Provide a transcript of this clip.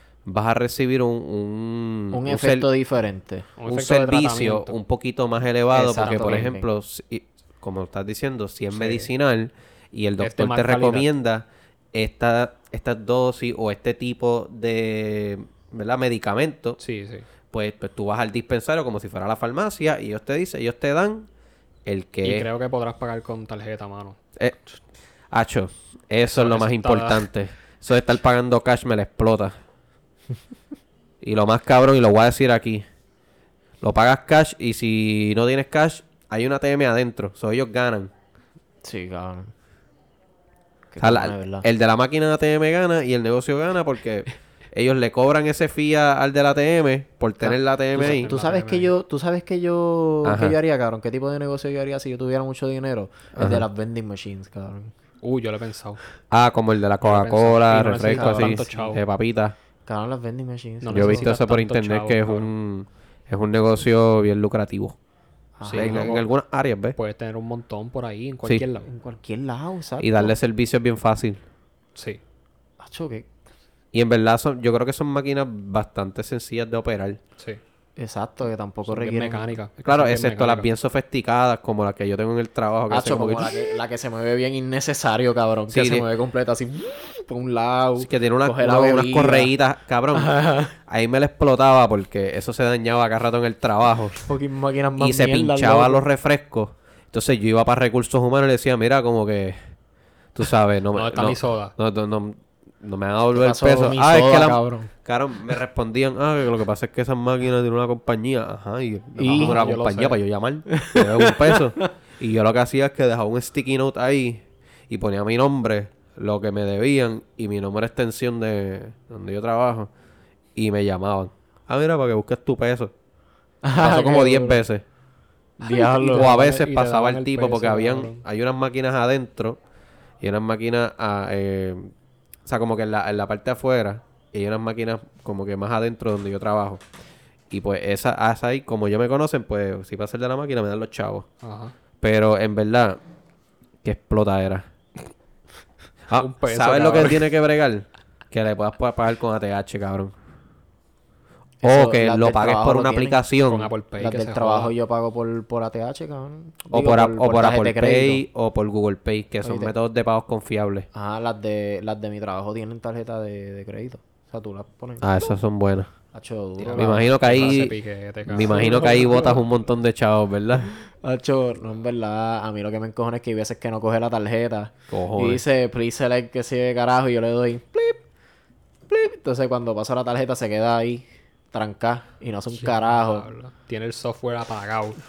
vas a recibir un, un, Un un ser- efecto diferente. un efecto de servicio tratamiento. un poquito más elevado, porque por Exactamente. ejemplo, si- como estás diciendo, si es medicinal y el de doctor Este más te calidad. recomienda esta, esta dosis o este tipo de ¿verdad? medicamento, Sí, sí. pues, pues tú vas al dispensario como si fuera a la farmacia y ellos te dicen, ellos te dan el Y que... creo que podrás pagar con tarjeta, mano. Eh, Acho, eso es lo eso más está- importante. Eso de estar pagando cash me la explota. y lo más cabrón, y lo voy a decir aquí. Lo pagas cash y si no tienes cash, hay una TM adentro. So ellos ganan. Sí, cabrón. Qué O sea, la- cabrón, de verdad. el de la máquina de ATM gana y el negocio gana porque ellos le cobran ese fía al de la ATM por tener la ATM ahí. Tú la sabes que PMI. yo, tú sabes que yo, Ajá. que yo haría, cabrón. ¿Qué tipo de negocio yo haría si yo tuviera mucho dinero? El Ajá. de las vending machines, cabrón. Uy, Uh, yo lo he pensado. Ah, como el de la Y Coca-Cola, no refresco, necesitas así, tanto chavo. de papitas. Cabrón, las vending machines. No Yo he cabrón. visto necesitas eso por tanto internet chavo, que es cabrón. un, es un negocio bien lucrativo. Ajá. Ah, Sí, en, en loco. Pues, algunas áreas, ¿ves? Puedes tener un montón por ahí, en cualquier lado. En cualquier lado, exacto. Y darle servicio es bien fácil. Sí. Acho, que- Y en verdad son, yo creo que son máquinas bastante sencillas de operar. Sí. Exacto, que tampoco Bien requieren... mecánica. Es que Claro, son bien excepto las mecánicas. Ah, bien sofisticadas, como las que yo tengo en el trabajo. Que Acho, hacen como como- la que, la que se mueve bien innecesario, cabrón. Sí, que sí. se mueve completa así por un lado. Sí, que tiene una- coge la una- unas bebida. correitas, cabrón. Ahí me la explotaba porque eso se dañaba cada rato en el trabajo. Fucking máquinas más y se mierda, pinchaba loco. los refrescos. Entonces yo iba para recursos humanos y le decía, mira, como que, tú sabes, no me, ¿Dónde está mi soda? No, no, no, no me han dado el pasó peso. mi Ah, es soda, que la- cabrón? Cabrón, me respondían, ah, que lo que pasa es que esas máquinas tienen una compañía. Ajá, y, Y- una Yo lo sé. compañía para yo llamar. Me daba un peso. Y yo lo que hacía es que dejaba un sticky note ahí y ponía mi nombre, lo que me debían y mi número de extensión de donde yo trabajo. Y me llamaban. Ah, mira, para que busques tu peso. Pasó como 10 veces. Diablo. O a Y veces te pasaba daban el el tipo peso, porque habían cabrón. hay unas máquinas adentro y unas máquinas a, eh, o sea, como que en la, en la parte de afuera y hay unas máquinas como que más adentro donde yo trabajo. Y pues esas esas ahí, como ya me conocen, pues si pasa el de la máquina me dan los chavos. Ajá. Pero en verdad, qué explotadera. Ah, Un peso, ¿Sabes lo que cabrón. tiene que bregar? Que le puedas pa- pagar con ATH, cabrón. Eso, o que las lo del pagues trabajo por lo una tienen. aplicación. Con Apple Pay. Pues, Las que del se trabajo joda. yo pago por, por ATH, cabrón. O Digo, por, Ap- o por tarjeta Apple de crédito. Pay o por Google Pay, que son Oíste. métodos de pagos confiables. Ajá, las de, las de mi trabajo tienen tarjeta de, de crédito. O sea, tú las pones. Ah, esas son buenas. Hacho duro. Me imagino que Clase ahí. piquete, cabrón. Me imagino que ahí botas un montón de chavos, ¿verdad? Hacho, no en verdad. A mí lo que me encojona es que hay veces que no coge la tarjeta. Cojones. Y dice, please select que sigue carajo. Y yo le doy, plip, plip. Entonces cuando pasa la tarjeta se queda ahí, trancada. Y no hace un carajo. Diablo. Tiene el software apagado.